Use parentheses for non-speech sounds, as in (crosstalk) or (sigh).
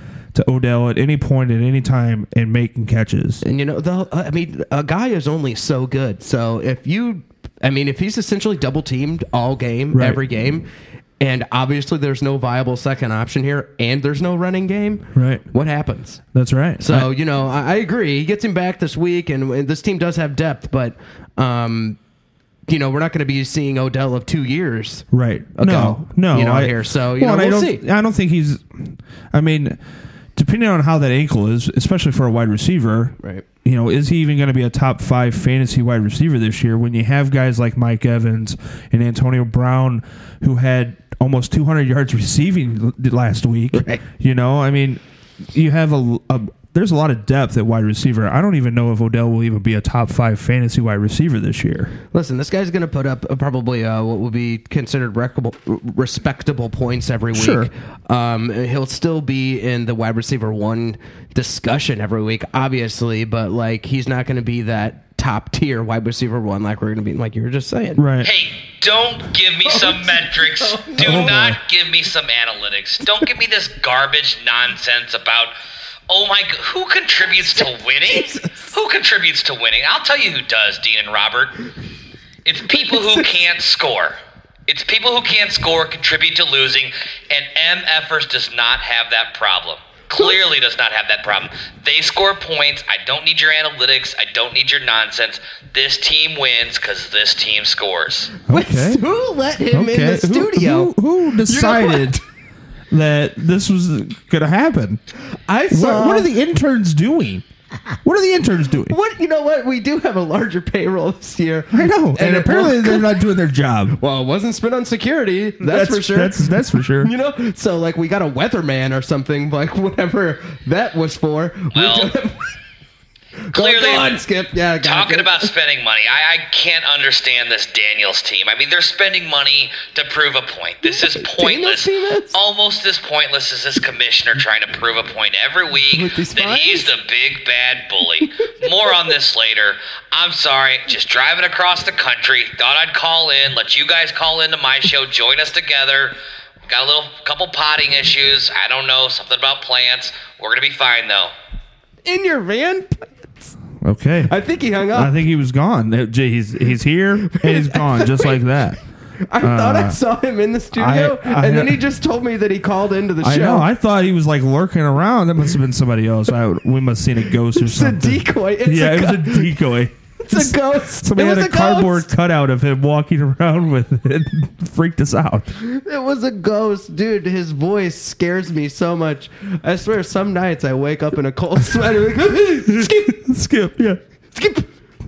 to Odell at any point at any time and making catches. And you know, the, uh, I mean, a guy is only so good. So if you, I mean, if he's essentially double teamed all game, Right. every game, and obviously there's no viable second option here, and there's no running game, Right. What happens? That's right. So you know, I, I agree. He gets him back this week, and, and this team does have depth, but, um, you know, we're not going to be seeing Odell of two years. Right. ago, No. No. you know, here. So, you know, and I we'll don't, see. I don't think he's. I mean, depending on how that ankle is, especially for a wide receiver. Right. You know, is he even going to be a top five fantasy wide receiver this year when you have guys like Mike Evans and Antonio Brown who had almost 200 yards receiving l- last week? Right. You know, I mean, you have a, a there's a lot of depth at wide receiver. I don't even know if Odell will even be a top five fantasy wide receiver this year. Listen, this guy's going to put up uh, probably uh, what would be considered recable- respectable points every week. Sure. Um, he'll still be in the wide receiver one discussion every week, obviously, but like he's not going to be that top tier wide receiver one like we're going to be like you were just saying. Right. Hey, don't give me some metrics. Do not give me some analytics. Don't give me this garbage nonsense about, oh my, g- who contributes to winning? Who contributes to winning? I'll tell you who does, Dean and Robert. It's people who can't score. It's people who can't score contribute to losing, and MFers does not have that problem. Clearly does not have that problem. They score points. I don't need your analytics. I don't need your nonsense. This team wins because this team scores. Okay. (laughs) Who let him in Okay. the Who, studio? who, who decided (laughs) that this was going to happen? I What, saw. what are the interns doing? What are the interns doing? What you know? What we do have a larger payroll this year. I know. And, it apparently won't- they're not doing their job. (laughs) well, it wasn't spent on security. That's, for sure. That's that's for sure. (laughs) you know, so like we got a weatherman or something, like whatever that was for. We (laughs) Well, don't- Clearly, Go on, Skip. Yeah, got talking it. about spending money, I, I can't understand this Daniels team. I mean, they're spending money to prove a point. This is pointless. team is? Almost as pointless as this commissioner trying to prove a point every week With these that he's the big bad bully. (laughs) More on this later. I'm sorry, just driving across the country. Thought I'd call in, let you guys call into my show, join us together. Got a little couple potting issues. I don't know, something about plants. We're going to be fine though. in your van. Okay. I think he hung I up. think he was gone. Uh, gee, He's he's here and he's gone just (laughs) like that. I, thought I uh, saw him in the studio, I- and then I- he just told me that he called into the show. I know. I thought he was like lurking around. That must have been somebody else. I would- we must have seen a ghost or (laughs) it's a something. decoy. It's yeah, a, it was go- a decoy. (laughs) it's a ghost. Somebody it had was a, cardboard cutout of him walking (laughs) around with it. Freaked us out. Ghost. It was a ghost, dude. His voice scares me so much. I swear, some nights I wake up in a cold (laughs) sweat. and I'm like, skip, (laughs) Skip, yeah. skip.